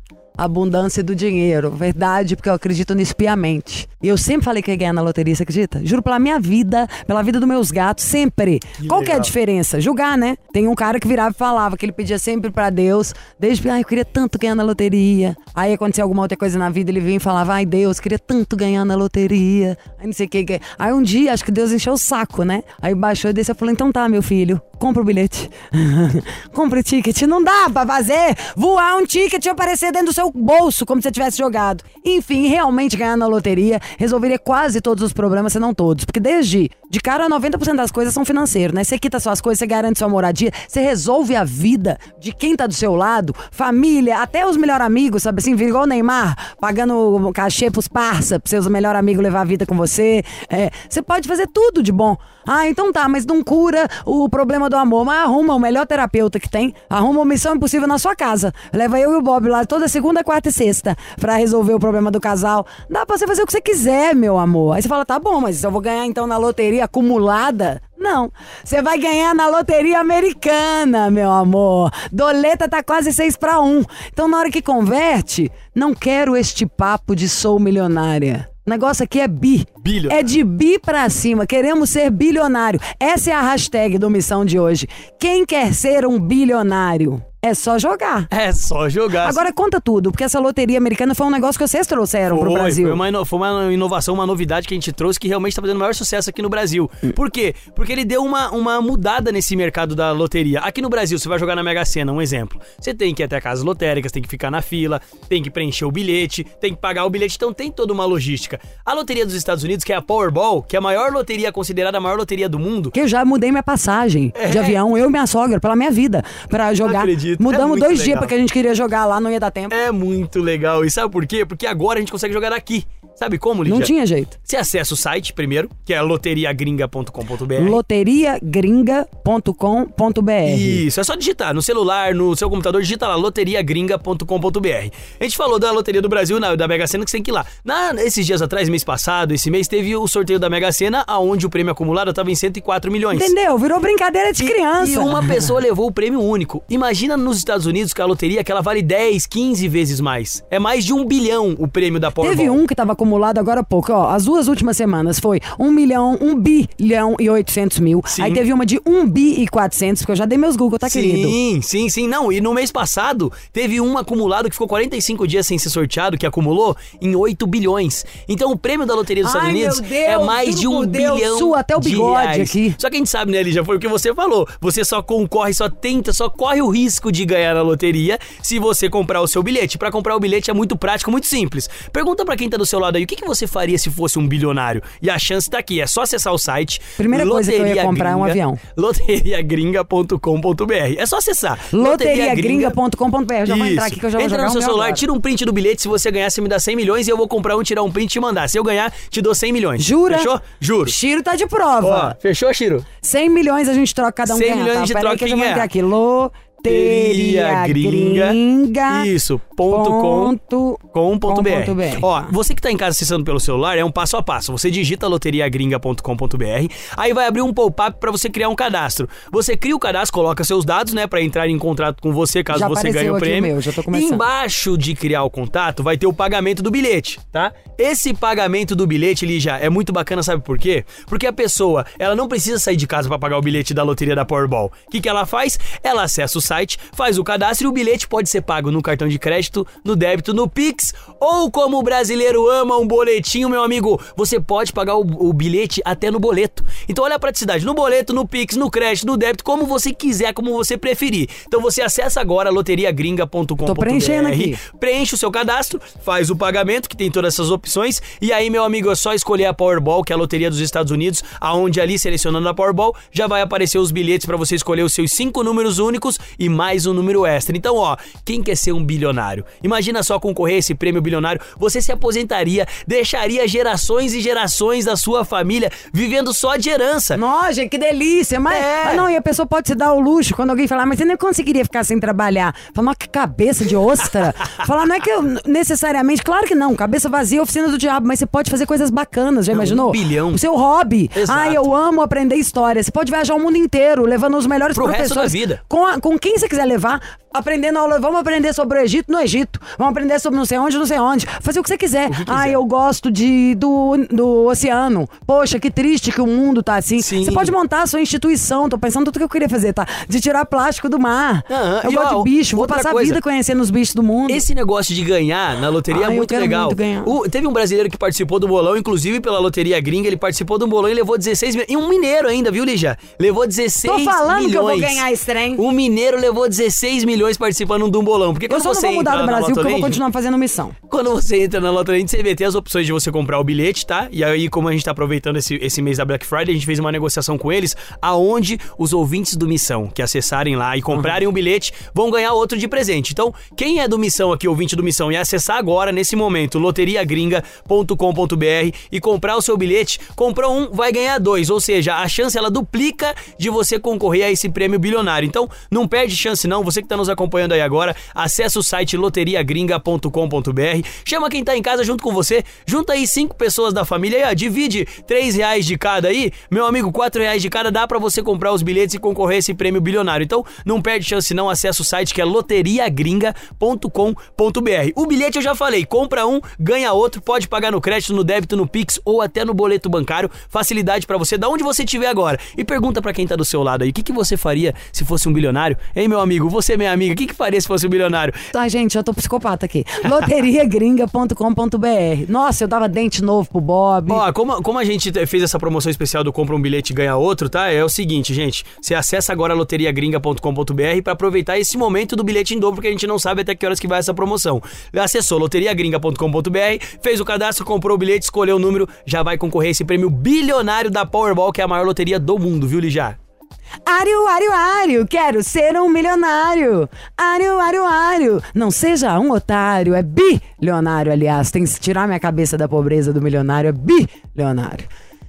a abundância do dinheiro. Verdade, porque eu acredito nisso piamente. E eu sempre falei que ia ganhar na loteria, você acredita? Juro pela minha vida, pela vida dos meus gatos, sempre. Qual que é a diferença? Julgar, né? Tem um cara que virava e falava que ele pedia sempre pra Deus, desde que, ai, eu queria tanto ganhar na loteria. Aí acontecia alguma outra coisa na vida, ele vinha e falava, ai, Deus, queria tanto ganhar na loteria. Aí não sei o que. que- Aí um dia, acho que Deus encheu o saco, né? Aí baixou e desceu e falou, então tá, meu filho, compra o bilhete. compra o ticket. Não dá pra fazer voar um ticket e aparecer dentro do seu bolso, como se você tivesse jogado. Enfim, realmente ganhar na loteria resolveria quase todos os problemas, se não todos. Porque desde de cara, 90% das coisas são financeiras, né? Você quita suas coisas, você garante sua moradia, você resolve a vida de quem tá do seu lado, família, até os melhores amigos, sabe assim? Vira igual o Neymar, pagando um cachê pros parça, pros seus melhores amigos levar a vida com você. É, você pode fazer tudo de bom. Ah, então tá, mas não cura o problema do amor. Mas arruma o melhor terapeuta que tem. Arruma o Missão Impossível na sua casa. Leva eu e o Bob lá toda segunda, quarta e sexta pra resolver o problema do casal. Dá pra você fazer o que você quiser, meu amor. Aí você fala, tá bom, mas eu vou ganhar então na loteria acumulada? Não. Você vai ganhar na loteria americana, meu amor. Doleta tá quase 6 pra 1. Então na hora que converte, não quero este papo de sou milionária. O negócio aqui é bi. Bilho. É de bi pra cima. Queremos ser bilionário. Essa é a hashtag do Missão de hoje. Quem quer ser um bilionário? É só jogar. É só jogar. Agora conta tudo, porque essa loteria americana foi um negócio que vocês trouxeram pro Foi, Brasil. Foi uma, ino- foi uma inovação, uma novidade que a gente trouxe que realmente está fazendo o maior sucesso aqui no Brasil. Hum. Por quê? Porque ele deu uma, uma mudada nesse mercado da loteria. Aqui no Brasil, você vai jogar na Mega Sena, um exemplo. Você tem que ir até casas lotéricas, tem que ficar na fila, tem que preencher o bilhete, tem que pagar o bilhete, então tem toda uma logística. A loteria dos Estados Unidos, que é a Powerball, que é a maior loteria, considerada a maior loteria do mundo, Que eu já mudei minha passagem de avião, eu e minha sogra, pela minha vida, pra jogar. É. acredito. É Mudamos muito dois dias legal. porque a gente queria jogar lá, não ia dar tempo. é muito legal. E sabe por quê? Porque agora a gente consegue jogar daqui. Sabe como, Lígia? Não tinha jeito. Você acessa o site primeiro, que é loteriagringa.com.br. loteriagringa.com.br. Isso, é só digitar no celular, no seu computador, digita lá loteriagringa.com.br. A gente falou da Loteria do Brasil, na- da Mega Sena, que você tem que ir lá. Na, esses dias atrás, mês passado, esse mês, teve o sorteio da Mega Sena, aonde o prêmio acumulado estava em 104 milhões. Entendeu? Virou brincadeira de E- criança. E uma pessoa levou o prêmio único. Imagina nos Estados Unidos que a loteria que ela vale 10, 15 vezes mais. É mais de um bilhão o prêmio da Powerball. Teve um que estava acumulado agora há pouco, ó. As duas últimas semanas foi 1 milhão, 1 bilhão e 800 mil. Sim. Aí teve uma de 1 bi e 400, porque eu já dei meus Google, tá, querido? Sim, sim, sim. Não, e no mês passado teve um acumulado que ficou 45 dias sem ser sorteado, que acumulou em 8 bilhões. Então o prêmio da Loteria dos Ai, Estados Unidos meu é Deus, mais de juro um por Deus, bilhão. sua até o de bigode reais. aqui. Só que a gente sabe, né, Lígia? Foi o que você falou. Você só concorre, só tenta, só corre o risco de ganhar na loteria se você comprar o seu bilhete. Pra comprar o bilhete é muito prático, muito simples. Pergunta pra quem tá do seu lado aí, o que, que você faria se fosse um bilionário? E a chance tá aqui, é só acessar o site. Primeira coisa que eu ia Loteria comprar é um Gringa- avião. loteriagringa.com.br. É só acessar. Loteriagringa.com.br. Eu Já vou Isso. entrar aqui que eu já vou Entra jogar no o seu meu celular, agora. tira um print do bilhete. Se você ganhar, você me dá 100 milhões e eu vou comprar um, tirar um print e mandar. Se eu ganhar, te dou 100 milhões. Jura? um. Fechou? Juro. Chiro tá de Ó, prova. fechou, Chiro? 100 milhões a gente troca cada um 100 ganha, milhões tá? a gente Peraí troca que eu já quem vou é? entrar aqui. Loteriagringa. Isso, ponto com. ponto Com.br. Ó, Tá. você que tá em casa acessando pelo celular, é um passo a passo. Você digita loteriagringa.com.br, aí vai abrir um pop-up pra você criar um cadastro. Você cria o cadastro, coloca seus dados, né, Pra entrar em contrato com você caso Já você ganhe apareceu o aqui o prêmio. meu, já tô começando. Embaixo de criar o contato, vai ter o pagamento do bilhete, tá? Esse pagamento do bilhete, Lígia, é muito bacana, sabe por quê? Porque a pessoa, ela não precisa sair de casa pra pagar o bilhete da loteria da Powerball. O que, que ela faz? Ela acessa o site, faz o cadastro e o bilhete pode ser pago no cartão de crédito, no débito, no Pix ou como o brasileiro ama um boletinho, meu amigo, você pode pagar o, o bilhete até no boleto. Então olha a praticidade, no boleto, no Pix, no crédito, no débito, como você quiser, como você preferir. Então você acessa agora loteriagringa.com.br. Tô preenchendo aqui. Preenche o seu cadastro, faz o pagamento, que tem todas essas opções. E aí, meu amigo, é só escolher a Powerball, que é a loteria dos Estados Unidos, aonde ali, selecionando a Powerball, já vai aparecer os bilhetes pra você escolher os seus cinco números únicos e mais um número extra. Então, ó, quem quer ser um bilionário? Imagina só concorrer a esse prêmio bilionário. Você se aposentaria, deixaria gerações e gerações da sua família vivendo só de herança. Nossa, gente, que delícia. Mas, É. mas não, e a pessoa pode se dar o luxo quando alguém falar, mas você nem conseguiria ficar sem trabalhar. Falar, "Nossa, que cabeça de ostra. falar, não é que eu necessariamente, claro que não, cabeça vazia, é oficina do diabo, mas você pode fazer coisas bacanas, já imaginou? um bilhão. O seu hobby. Exato. Ah, eu amo aprender história. Você pode viajar o mundo inteiro, levando os melhores Pro resto professores. da vida. Com, a- com quem você quiser levar, aprendendo aula, vamos aprender sobre o Egito no Egito, vamos aprender sobre não sei onde, não sei onde. Fazer o que você quiser. Ah, eu gosto de, do, do oceano. Poxa, que triste que o mundo tá assim. Sim. Você pode montar a sua instituição, tô pensando tudo que eu queria fazer, tá? De tirar plástico do mar. Aham, Eu Ah, e gosto ó, de bicho, vou outra passar coisa. a vida conhecendo os bichos do mundo. Esse negócio de ganhar na loteria Ah, é eu muito quero legal. muito ganhar. O- teve um brasileiro que participou do bolão, inclusive pela loteria gringa, ele participou do bolão e levou 16 milhões. E um mineiro ainda, viu, Lígia? Levou 16 Tô milhões. falando que eu vou ganhar esse trem. Um mineiro levou 16 milhões participando de um bolão. Porque Eu quando só não você vou mudar entra do na Brasil, porque eu vou Lotoland, continuar fazendo missão. quando você entra na Lotoland, você vê, tem as opções de você comprar o bilhete, tá? E aí, como a gente tá aproveitando esse, esse mês da Black Friday, a gente fez uma negociação com eles, aonde os ouvintes do Missão, que acessarem lá e comprarem o bilhete, vão ganhar outro de presente. Então, quem é do Missão aqui, ouvinte do Missão, e acessar agora, nesse momento, loteriagringa.com.br e comprar o seu bilhete, comprou um, vai ganhar dois. Ou seja, a chance, ela duplica de você concorrer a esse prêmio bilionário. Então, não perde chance não, você que tá nos acompanhando aí agora, acessa o site loteriagringa.com.br. Chama quem tá em casa junto com você, junta aí cinco pessoas da família e ó, divide três reais de cada aí. Meu amigo, quatro reais de cada dá pra você comprar os bilhetes e concorrer a esse prêmio bilionário. Então, não perde chance não, acessa o site que é loteriagringa.com.br. O bilhete eu já falei, compra um, ganha outro, pode pagar no crédito, no débito, no Pix ou até no boleto bancário. Facilidade pra você, da onde você estiver agora. E pergunta pra quem tá do seu lado aí, o que, que você faria se fosse um bilionário? Hein, meu amigo, você, minha amiga, o que, que faria se fosse um bilionário? Tá, gente, eu tô psicopata aqui. Loteriagringa.com.br. Nossa, eu dava dente novo pro Bob. Ó, como, como a gente te- fez essa promoção especial do compra um bilhete e ganha outro, tá? É o seguinte, gente. Você acessa agora loteriagringa.com.br pra aproveitar esse momento do bilhete em dobro, porque a gente não sabe até que horas que vai essa promoção. Acessou loteriagringa.com.br, fez o cadastro, comprou o bilhete, escolheu o número, já vai concorrer a esse prêmio bilionário da Powerball, que é a maior loteria do mundo, viu, Lijá? Ário, ário, ário, quero ser um milionário. Ário, ário, ário, não seja um otário, é bilionário, aliás. Tem que tirar minha cabeça da pobreza do milionário, é bilionário.